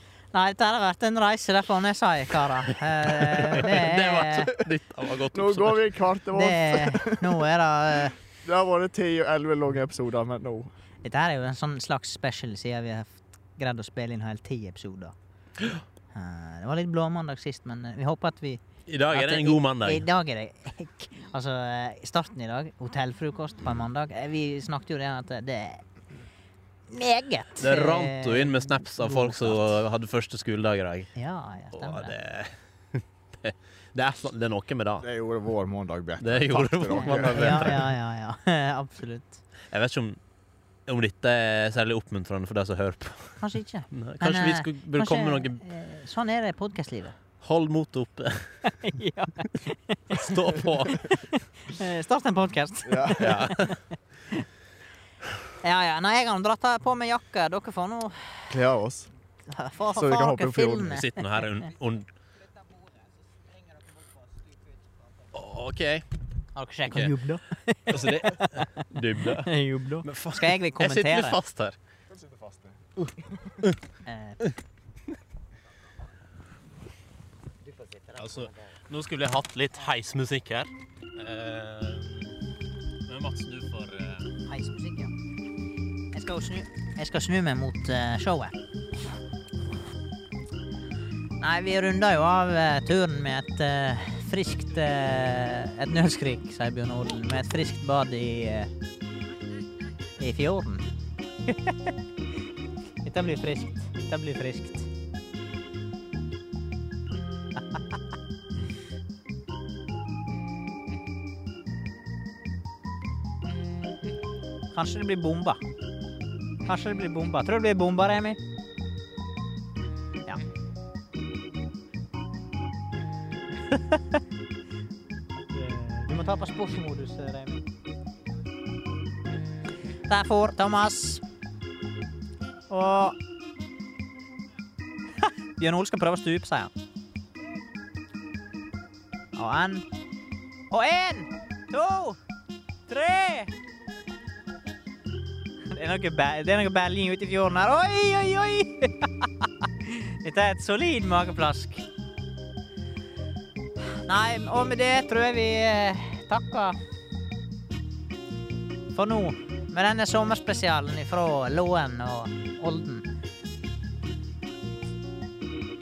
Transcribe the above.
Nei, dette har vært en reise, det får jeg si, karer. Eh, Det Det er var, det var godt Nå går oppsummert. vi i kartet det, vårt. er- Nå er det eh, Det har vært ti og elleve lange episoder, men nå Dette her er jo en sånn slags special siden vi har f- greid å spille inn hele ti episoder. Eh, Det var litt blåmandag sist, men eh, vi håper at vi I dag er det en god I mandag. dag er det Altså, eh, starten i dag, hotellfrokost på en mandag eh, Vi snakket jo det at det er meget Det rant jo eh, inn med snaps av folk som hadde første skoledag i dag. Ja, ja, Og stemmer det. det Det, det, er, sånn- det er noe med det. Det gjorde vår mandag bedre. Det gjorde Takk vår til dere. mandag bedre. Ja, ja, ja. ja. Absolutt. Jeg vet ikke om, om dette er særlig oppmuntrende for de som hører på. Kanskje ikke. Kanskje eh, vi skulle, burde komme med noe eh, Sånn er det i podkastlivet. Hold motet oppe. Stå på. Start en podkast. Ja. Ja. Ja, ja. Nei, jeg har nå dratt på meg jakka. Dere får nå Kle av oss. Får får- Så vi kan får hoppe dere i fjorden. filme. Sitt nå her un, un, OK. Har dere sjekket Ok. jubla? Altså, det Dybde. Men faen, Skal jeg vel jeg sitter litt kommentere? fast her. Eh, Altså, nå skulle jeg hatt litt heismusikk her. Eh, men Mats, du får eh, Heismusikk, ja. Jeg skal, jo snu, jeg skal snu meg mot eh, showet. Nei, vi runder jo av eh, turen med et eh, friskt eh, Et nødskrik, sier Bjørn Odel, med et friskt bad i eh, i fjorden. Dette blir friskt. Dette blir friskt. Kanskje det blir bomba. Kanskje det blir bomba. Tror du det blir bomba, Remi? Ja. Du må ta på sportsmodus, Remi. Der får Thomas. Og Bjørn Ole skal prøve å stupe, sier han. Og en. Og en, to, tre det er noe, bæ- det er noe belging ute i fjorden her. Oi, oi, oi! Dette er et solid mageplask. Nei, og med det tror jeg vi eh, takker for nå. Med denne sommerspesialen fra Låen og Olden.